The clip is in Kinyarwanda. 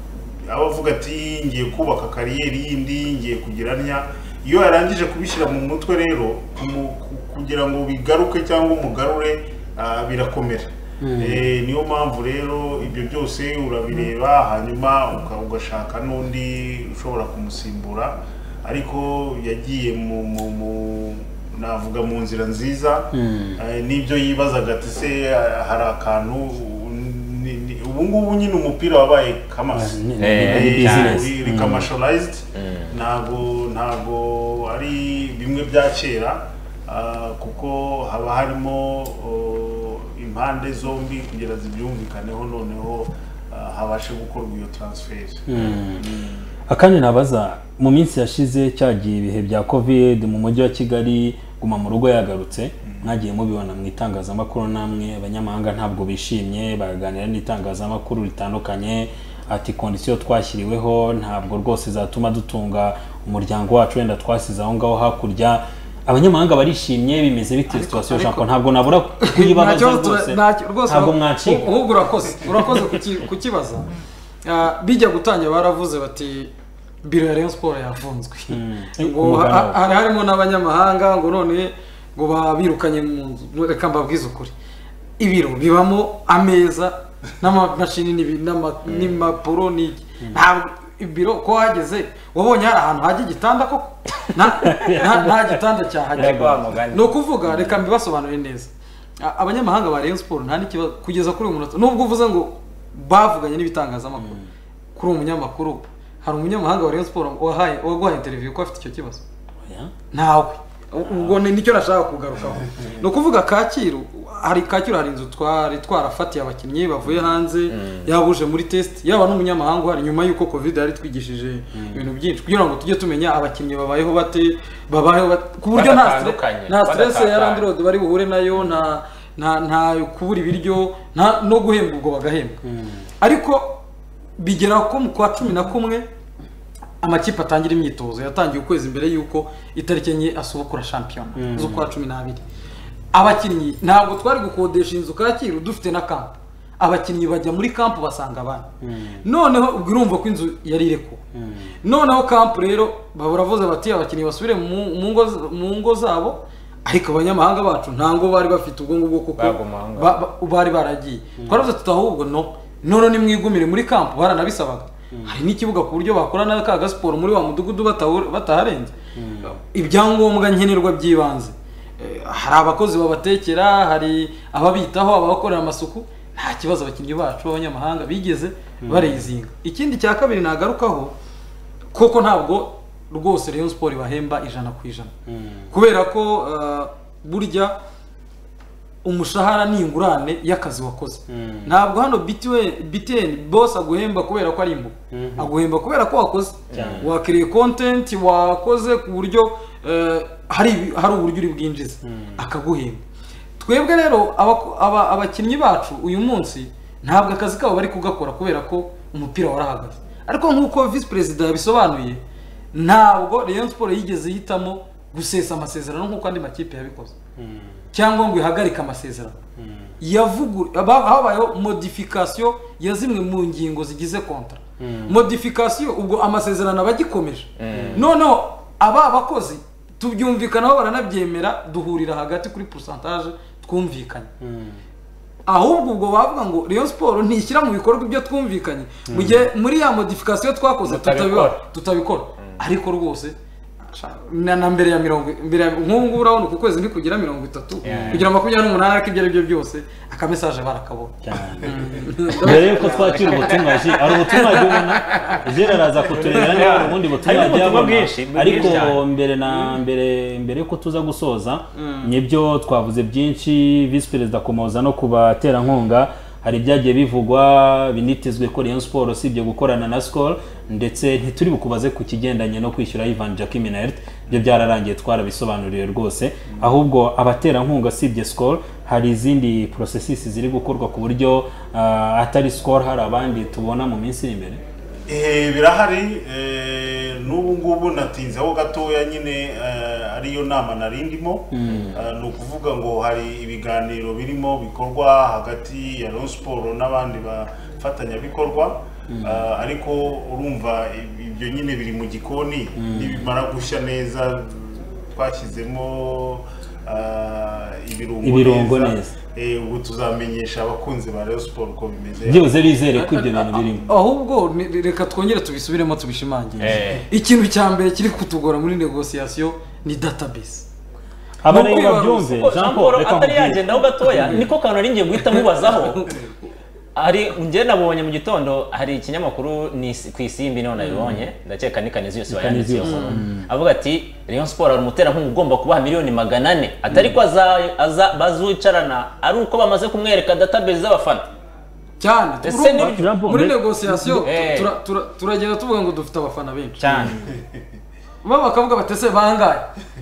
aba avuga ati ngiye kubaka kariyeri yindi ngiye kugira ntya iyo yarangije kubishyira mu mutwe rero kugira ngo bigaruke cyangwa umugarure ah, birakomera. Niyo mpamvu rero ibyo byose urabireba hanyuma ugashaka n'undi ushobora kumusimbura. Ariko yagiye mu mu- mu- navuga mu nzira nziza. Eh, n'ibyo yibazaga ati se hari akantu ubu ngubu nyine umupira wabaye kamasi Eh, Eh, uri commercialized ntabwo ntabwo ari bimwe bya kera ah, kuko haba harimo oh, impande zombi kugira zibyumvikaneho noneho ah, habashe gukorwa iyo transfer. Akandi nabaza mu minsi yashize cyagiye ibihe bya covid mu mujyi wa kigali guma mu rugo yagarutse mwagiye mubibona mu itangazamakuru namwe abanyamahanga ntabwo bishimye baraganira n'itangazamakuru ritandukanye ati kondisiyo twashyiriweho ntabwo rwose zatuma dutunga umuryango wacu wenda twasize aho ngaho hakurya. Abanyamahanga barishimye bimeze bite? Situwasiyo jampo ntabwo nabura kuyibabaza rwose. nta- rwose ntabwo mwancika ahubwo urakoze urakoze kuki- kukibaza. Ah, bijya gutangira baravuze bati biro ya Rayon Sport yafunzwe. Wo. hari harimo n'abanyamahanga ngo none ngo babirukanye mu nzu. Reka mbabwize ukuri. Ibiro bibamo ameza n'amamashini n'ama- n'impapuro n'iki ntabwo ibiro ko wahageze wabonye hari ahantu hajya igitanda koko? Nta gitanda cyahajya ni ukuvuga reka mbibasobanurire neza. Abanyamahanga ba Rayon Sport nta n'ikibazo kugeza kuri uyu munota nubwo uvuze ngo bavuganye n'ibitangazamakuru kuri uwo munyamakuru hari umunyamahanga wa Rayon Sport wahaye waguhaye interview ko afite icyo kibazo? Oya. ntawe ubwo ni ni cyo nashaka kugarukaho. Ni ukuvuga kacyiru hari kacyiru hari inzu twari twarafatiye abakinnyi bavuye hanze yaba uje muri test yaba n'umunyamahanga uhari nyuma y'uko covid yari twigishije ibintu byinshi. Kugira ngo tujye tumenya abakinnyi babayeho bate babayeho ku buryo nta stress ya randirodi bari buhure na yo nta nta nta kubura ibiryo nta no guhembwa ubwo bagahembwa. Ariko bigera ko mu kwa cumi na kumwe amakipe atangira imyitozo. Yatangiye ukwezi mbere y'uko itariki enye asubukura shampiyona. Z'ukwa cumi n'abiri. Abakinnyi ntabwo twari gukodesha inzu kacyiru dufite na kampu abakinnyi bajya muri kampu basanga abandi. Noneho ubwo urumva ko inzu yari irekuwe noneho kampu rero baravuze bati abakinnyi basubire mu ngo zabo. Ariko abanyamahanga bacu ntabwo bari bafite ubwo ngubwo kuko bari baragiye. Twaravuze tuti ahubwo no none nimwigumire muri kampu baranabisabaga. Hari n'ikibuga ku buryo bakora na ka gasiporo muri wa mudugudu bataharenze. Ibyangombwa nkenerwa by'ibanze. Hari abakozi babatekera hari ababitaho ababakorera amasuku nta kibazo abakinnyi bacu b'abanyamahanga bigeze barezinga. Ikindi cya kabiri nagarukaho koko ntabwo rwose Rayon Sport bahemba ijana ku ijana. Kubera ko eh, burya umushahara ni ingurane y'akazi wakoze. Ntabwo hano BTN boss aguhemba kubera ko ari imbuga aguhemba kubera ko wakoze. Wakiriye content wakoze ku buryo eh, hari hari uburyo uri bwinjize. Akaguhemba twebwe rero abakinnyi bacu uyu munsi ntabwo akazi kabo bari kugakora kubera ko umupira warahagaze. Ariko nk'uko visi perezida yabisobanuye ntabwo Rayon Sport yigeze ihitamo gusesa amasezerano nk'uko andi makipe yabikoze. Cyangwa ngo ihagarike amasezerano. Haba- habayeho modification ya zimwe mu ngingo zigize kontra modification ubwo amasezerano aba agikomeje. Noneho aba bakozi tubyumvikanaho baranabyemera duhurira hagati kuri pourcentage twumvikanye. Ahubwo ubwo bavuga ngo Rayon Sport ntishyira mu bikorwa ibyo twumvikanye. Mu gihe muri ya modification twakoze tutabikora. tutabikora. Ariko rwose na na mbere ya mirongo mbere nk'ubu ngubu urabona uku kwezi ntikugira mirongo itatu. Kugira makumyabiri n'umunani ariko ibyo ari byo byose akamesaje barakabona cyane. Mbere yuko twakira ubutumwa ji hari ubutumwa bw'ubona ubona jera araza kutureba niba hari ubundi butumwa Harimo ajya abona bwinshi, bwinshi ariko mbere na mbere mbere yuko tuza gusoza nibyo twavuze byinshi visi perezida akomoza no ku baterankunga hari ibyagiye bivugwa binitezwe ko Rayon Sport usibye gukorana na Skol ndetse ntituri bukubaze ku kigendanye no kwishyura Ivan Jackie Minert ibyo byararangiye twarabisobanuriye rwose. Ahubwo abaterankunga usibye Skol hari izindi processes ziri gukorwa ku buryo ah, atari Skol hari abandi tubona mu minsi iri imbere? Eh, birahari. Eh, ngubu natinzeho gatoya nyine eh, ariyo nama nari ndimo. Eh, ni ukuvuga ngo hari ibiganiro birimo bikorwa hagati ya Rayon Sport n'abandi bafatanyabikorwa. Eh, ariko urumva ib- ibyo nyine biri mu gikoni. Nibimara gushya neza twashyizemo Ibirungo neza. Eh, ubu tuzamenyesha abakunzi ba Rayon Sport uko bimeze byibuze bizere ko ibyo bintu birimo ahubwo ni- reka twongere tubisubiremo tubishimangire Eh. ikintu cya mbere kiri kutugora muri negosiyasiyo ni database abareba kwibaruza. babyumve Jean Paul reka atari nkubwire. yagendaho gatoya niko kantu nari ngiye guhita mubazaho hari njye nabonye mu gitondo hari ikinyamakuru ku isimbi ni ho nabibonye ndakeka ni Canisius wayanditse iyo nkuru avuga ati Rayon Sport hari umuterankunga ugomba kubaha miliyoni magana ane. Atari ko bazicarana ari uko bamaze kumwereka database z'abafana. Cyane muri negosiyasiyo Eh. tura- tura- turagenda tuvuga ngo dufite abafana benshi. Cyane. Bo bakavuga bati ese bangahe?